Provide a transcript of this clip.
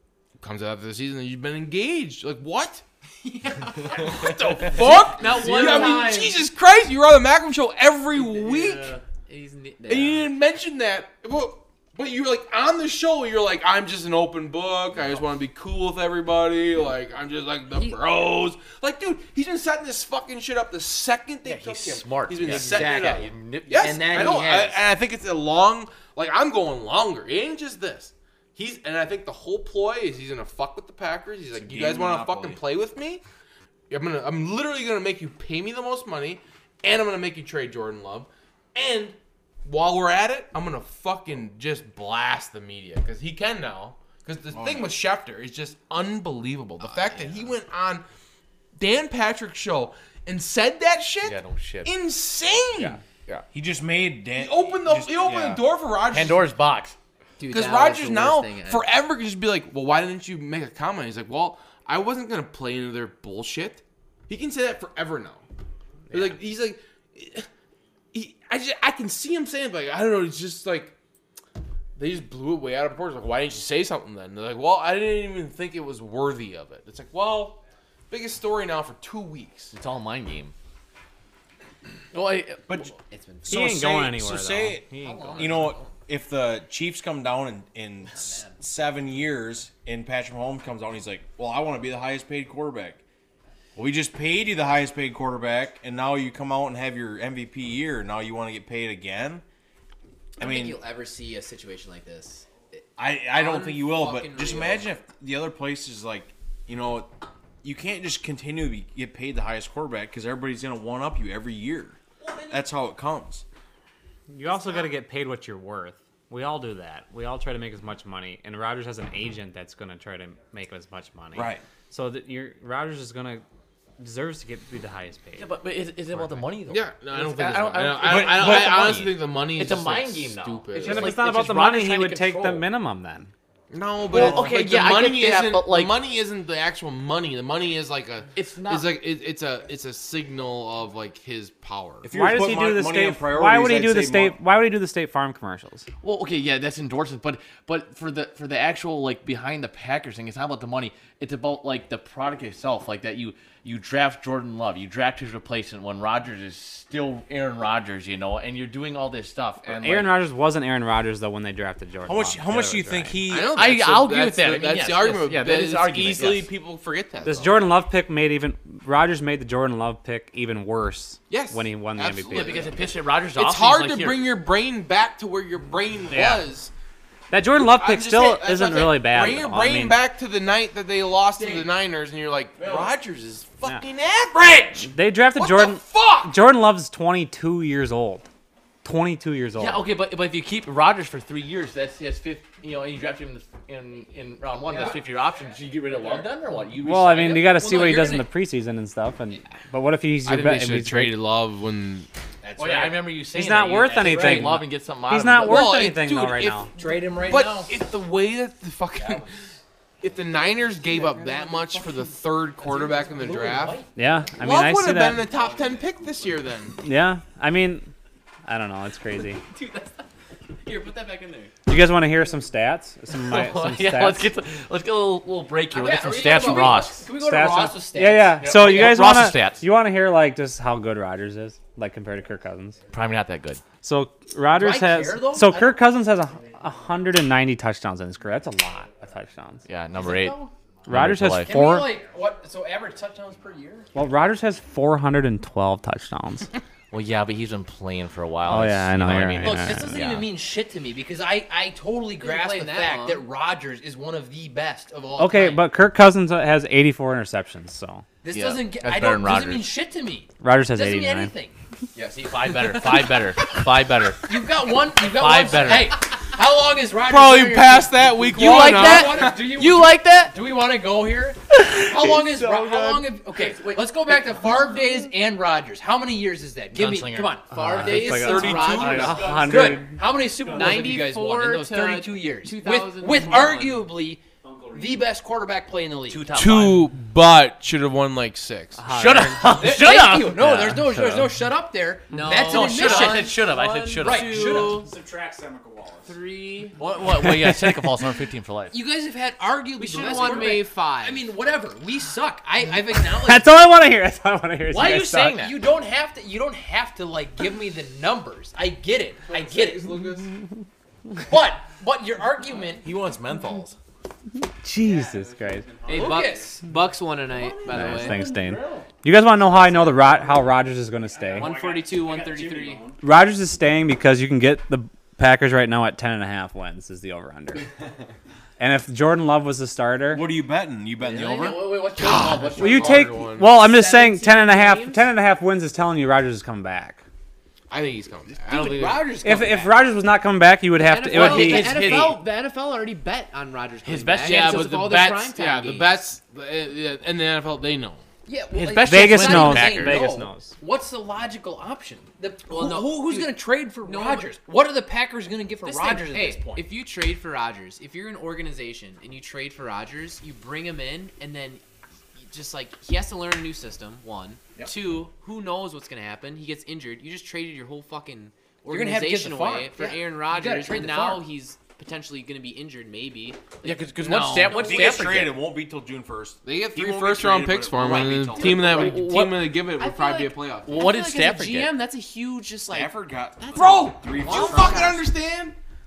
Comes out after the season, and you've been engaged. Like what? what the fuck? Not one I time. mean, Jesus Christ, you were on the Macam show every week, He's, and you didn't mention that. But, but you were like on the show. You're like, I'm just an open book. I just want to be cool with everybody. Like I'm just like the bros. Like, dude, he's been setting this fucking shit up the second they took him. smart. He's been Yeah, setting exactly. it up. You nip- yes, and that I know. he I- has. and I think it's a long. Like I'm going longer. It ain't just this. He's and I think the whole ploy is he's gonna fuck with the Packers. He's like, you game guys want to monopoly. fucking play with me? I'm gonna, I'm literally gonna make you pay me the most money, and I'm gonna make you trade Jordan Love, and while we're at it, I'm gonna fucking just blast the media because he can now. Because the Oh, thing yeah. Oh, with Schefter is just unbelievable. The fact that he went on Dan Patrick's show and said that shit, Yeah, no shit. insane. Yeah, yeah. He just made Dan. He opened the he opened the door for Rodgers. Pandora's box. Because Rodgers now forever could just be like, well, why didn't you make a comment? He's like, well, I wasn't gonna play into their bullshit. He can say that forever now. They're Like he's like, he, I just I can see him saying like I don't know. It's just like they just blew it way out of proportion. Like why didn't you say something then? They're like, well, I didn't even think it was worthy of it. It's like, well, biggest story now for two weeks. It's all mind game. Well, but it's been So say- So say, you know, if the Chiefs come down in, Oh, in s- seven years and Patrick Mahomes comes out and he's like, well, I want to be the highest paid quarterback. Well, we just paid you the highest paid quarterback, and now you come out and have your MVP year. Now you want to get paid again? I, I mean, think mean, you'll ever see a situation like this. I, I don't think you will, but just Unfucking-real. imagine if the other places, like, you know, you can't just continue to be, get paid the highest quarterback because everybody's going to one up you every year. That's how it comes. You also got to get paid what you're worth. We all do that. We all try to make as much money, and Rogers has an agent that's going to try to make as much money. Right. So that your Rogers is going to deserves to get be the highest paid. Yeah, but, but is, is it about the money though? Yeah, no, I don't It's- think it's about- I don't- I don't- it's I money. honestly think the money is It's a just, like, mind game now. stupid. and if like- it's not about just the Rodgers money, he trying to would take the control. minimum then. No, but Well, it's, okay, like, the yeah, I money get that, isn't but, the like- money isn't the actual money. The money is like a it's not- It's like it, it's a it's a signal of like his power. why does he do the state? Why would he do the state? Why would he do the state farm commercials? Well, okay, yeah, that's endorsements, but but for the for the actual like behind the Packers thing, it's not about the money. It's about like the product itself, like that you you draft Jordan Love, you draft his replacement when Rodgers is still Aaron Rodgers, you know, and you're doing all this stuff. And Aaron like, Rodgers wasn't Aaron Rodgers though when they drafted Jordan. How much- Love. Oh, how Yeah, much that do you was think right. he- I don't- I- that's the- I'll give it that's that. the- I mean, that's yes, the yes, argument, yeah, that that is is argument, easily easily people forget that. This Jordan Love pick made even Rodgers made the Jordan Love pick even worse. Yes, when he won the absolutely. MVP. Yeah, because it pissed at Rodgers off. it's He's hard like, to "Here." bring your brain back to where your brain Yeah. was. That Jordan Love I'm pick just still saying- that's isn't what I'm really saying. bad. Bring your though. I brain mean, back to the night that they lost to the Niners, and you're like, Rodgers is fucking average. They drafted What the Jordan. fuck? Jordan Love's 22 years old. 22 years old. Yeah, okay, but but if you keep Rodgers for three years, that's that's fifth, you know, and you draft him in in round one, that's fifth year option. So you get rid of Love then or what? You Well, I resign mean, him? you got to Well, see no, what he you're does gonna- in the preseason and stuff. And but what if he's I your think they bet? should have traded Love when. Oh yeah, I remember you saying He's not that. You- worth that's anything. right, Love and get something out He's of him, not but- worth Well, it- anything though dude, right if- now. Trade him right but now. if the way that the fucking if the Niners gave up that much for the third quarterback in the draft, Yeah, I mean, Love I would see have that. been a top ten pick this year. Then Yeah, I mean, I don't know. It's crazy. Dude, that's not... Here, put that back in there. Do you guys want to hear some stats? Some of my some yeah, stats? let's get to, let's get a little, little break here. We'll get some Are we stats talking from about- Ross. Can we go to Stats Ross on- with stats? Yeah, yeah. So you guys Ross's want to stats. you want to hear like just how good Rodgers is, like compared to Kirk Cousins? Probably not that good. So Rodgers Do I has care, though? so I- Kirk Cousins has a, 190 touchdowns in his career. That's a lot of touchdowns. Yeah, number eight. Rodgers Number has eight. Can we, four. like, what? So average touchdowns per year? Well, Rodgers has 412 touchdowns. Well, yeah, but he's been playing for a while. Oh, It's- yeah, I know, what you're mean? right, Look, this doesn't Yeah. even mean shit to me because I, I totally grasp the playing that fact long. that Rodgers is one of the best of all. Okay, time. but Kirk Cousins has 84 interceptions, so this doesn't get. that's I better don't. than Doesn't mean Rodgers. shit to me. Rodgers has doesn't mean 89. anything. Yeah, see, five better, five better, five better. You've got one. You've got Five better. one. Hey, how long is Rodgers? Probably career? past that week You one, like huh? that? Do you, like that? Do we want to go here? How long is Ro- how long? Have, okay, let's go back to Favre days and Rodgers. How many years is that? Give me, Gunslinger. come on, Favre Uh, days, it's like Rodgers. 32? Like a Good. hundred. How many Super Bowls have you guys won in those 94 to thirty-two years? With, 2001. with arguably the best quarterback play in the league. Two Two, but should have won like six. Shut up. There- Shut thank up. you. No, Yeah, there's no, shut there's no up. shut up there. No. that's an No, admission. shut up. I said should have. I said should Right, should have. Subtract Seneca Wallace. Three. What? What? Well, yeah, Seneca Falls number fifteen for life. You guys have had arguably the We should best have won quarterback. May five. I mean, whatever. We suck. I, I've acknowledged. That's all I want to hear. That's all I want to hear. is Why are guys you saying suck. that? You don't have to. You don't have to like give me the numbers. I get it. I get it. But but your argument. He wants menthols. Jesus Christ. Hey, Lucas. Bucks. Bucks won tonight, by the Nice, way. thanks, Dane. You guys want to know how I know the Rod- how Rodgers is going to stay? 142, 133. Rodgers is staying because you can get the Packers right now at ten and a half wins is the over under. and if Jordan Love was the starter, What are you betting? You betting the over? Wait, wait, what's your call? What's your will you call? take? Well, I'm just saying ten and a half. Ten and a half wins is telling you Rodgers is coming back. I think he's coming. Back. I don't think Rodgers. If if Rodgers was not coming back, you would have to. It would be. the, NFL, the NFL already bet on Rodgers. His coming best back. Yeah, It's but with the all bets. primetime Yeah, the games. bets. uh, yeah, And the NFL, they know. Yeah, well, His like, best Vegas it's not knows. even saying Vegas no. knows. What's the logical option? The, Well, no, who, who's dude. going to trade for No, Rodgers? What are the Packers going to get for This Rodgers thing, at hey, this point? if you trade for Rodgers, if you're an organization and you trade for Rodgers, you bring him in, and then you just like he has to learn a new system. One, two, who knows what's gonna happen? He gets injured. You just traded your whole fucking You're gonna have to get the organization farm. away for Yeah. Aaron You gotta Rodgers, trade and the now farm. he's potentially gonna be injured, maybe. Yeah, because No. what Stafford? No. What He Stafford? get? It won't be till June first. They get He three won't be first round traded, picks but for it him, won't and be the till- team that Right. would, What- team that would give it would probably be a playoff. team. I What did feel like as Stafford a get? GM, that's a huge, just like Stafford got Bro, Three you first rounds. fucking understand?